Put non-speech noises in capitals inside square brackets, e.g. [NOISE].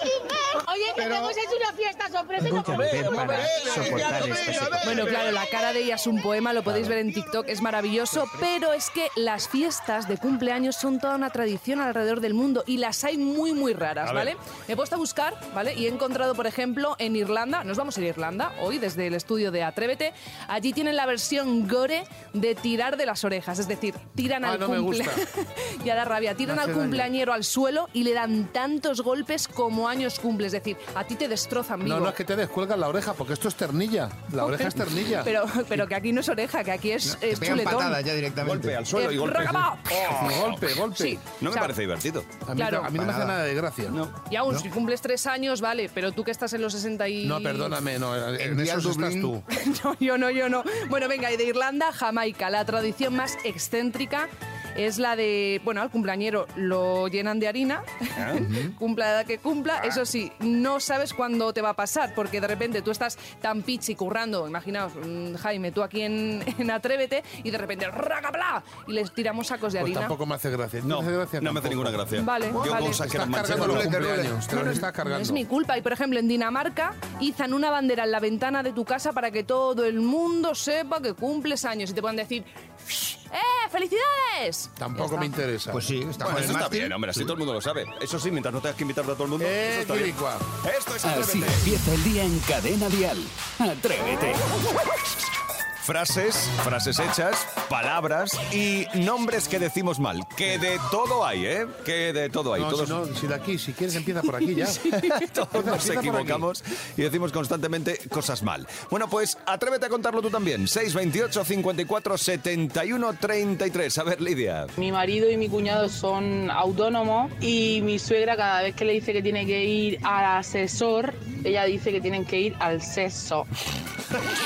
Oye, que te hemos hecho una fiesta sorpresa. y no Voy a beber para soportar esta situación. Bueno, claro, la cara de ella es un poema, lo podéis ver en TikTok, es maravilloso, pero es que las fiestas de cumpleaños son toda una tradición alrededor del mundo y las hay muy, muy raras, ¿vale? Me he puesto a buscar, ¿vale? Y he encontrado, por ejemplo, en Irlanda, nos vamos a ir a Irlanda hoy desde el estudio de Atrévete, allí tienen la versión gore de tirar de las orejas, es decir, tiran Ah, al no me cumple- gusta. [LAUGHS] ya da rabia. Tiran Me al hace daño. cumpleañero al suelo y le dan tantos golpes como años cumple. Es decir, a ti te destrozan vivo. No, no es que te descuelgan la oreja, porque esto es ternilla. La oreja es ternilla. [LAUGHS] Pero, pero que aquí no es oreja, que aquí es, Te es pegan chuletón. patadas ya directamente. Golpe al suelo Eh, y golpe. ¡raca, pa! [LAUGHS] golpe, golpe. Sí. No o me sea, parece divertido. A mí, Claro. a mí no me hace nada de gracia. No, Y aún si cumples tres años, vale, pero tú que estás en los 60 y... perdóname, no, en Envía eso estás al Dublín. tú. Pues [LAUGHS] No, yo no, yo no. Bueno, venga, y de Irlanda a Jamaica. La tradición más excéntrica es la de, bueno, al cumpleañero lo llenan de harina, [LAUGHS] cumpla la edad que cumpla. Eso sí, no sabes cuándo te va a pasar, porque de repente tú estás tan pichi currando, imaginaos, mm, Jaime, tú aquí en, en Atrévete, y de repente, ¡racapla! Y les tiramos sacos de Pues harina. tampoco me hace gracia. No, me hace gracia no me hace tampoco. ninguna gracia. Vale, Yo vale. cosas que Estás eran cargando los manchadas. cumpleaños. Te los estás No es cargando. mi culpa. Y por ejemplo, en Dinamarca izan una bandera en la ventana de tu casa para que todo el mundo sepa que cumples años y te puedan decir ¡Eh, felicidades! Tampoco Ya me está. interesa. Pues sí, Bueno, está con el eso está mástil. bien, hombre, así todo el mundo lo sabe. Eso sí, mientras no tengas que invitarlo a todo el mundo, Eh, Ah, eso está bien. quilicua. Esto es Así Atrévete. empieza el día en Cadena Dial. Atrévete. Frases, frases hechas, palabras y nombres que decimos mal. Que de todo hay, ¿eh? Que de todo hay. No, Todos si, no, si de aquí, si quieres, empieza por [LAUGHS] aquí ya. [LAUGHS] Todos nos Empieza por equivocamos y decimos constantemente cosas mal. Bueno, pues atrévete a contarlo tú también. 628 54 71 33. A ver, Lidia. Mi marido y mi cuñado son autónomos y mi suegra cada vez que le dice que tiene que ir al asesor, ella dice que tienen que ir al sexo. [LAUGHS]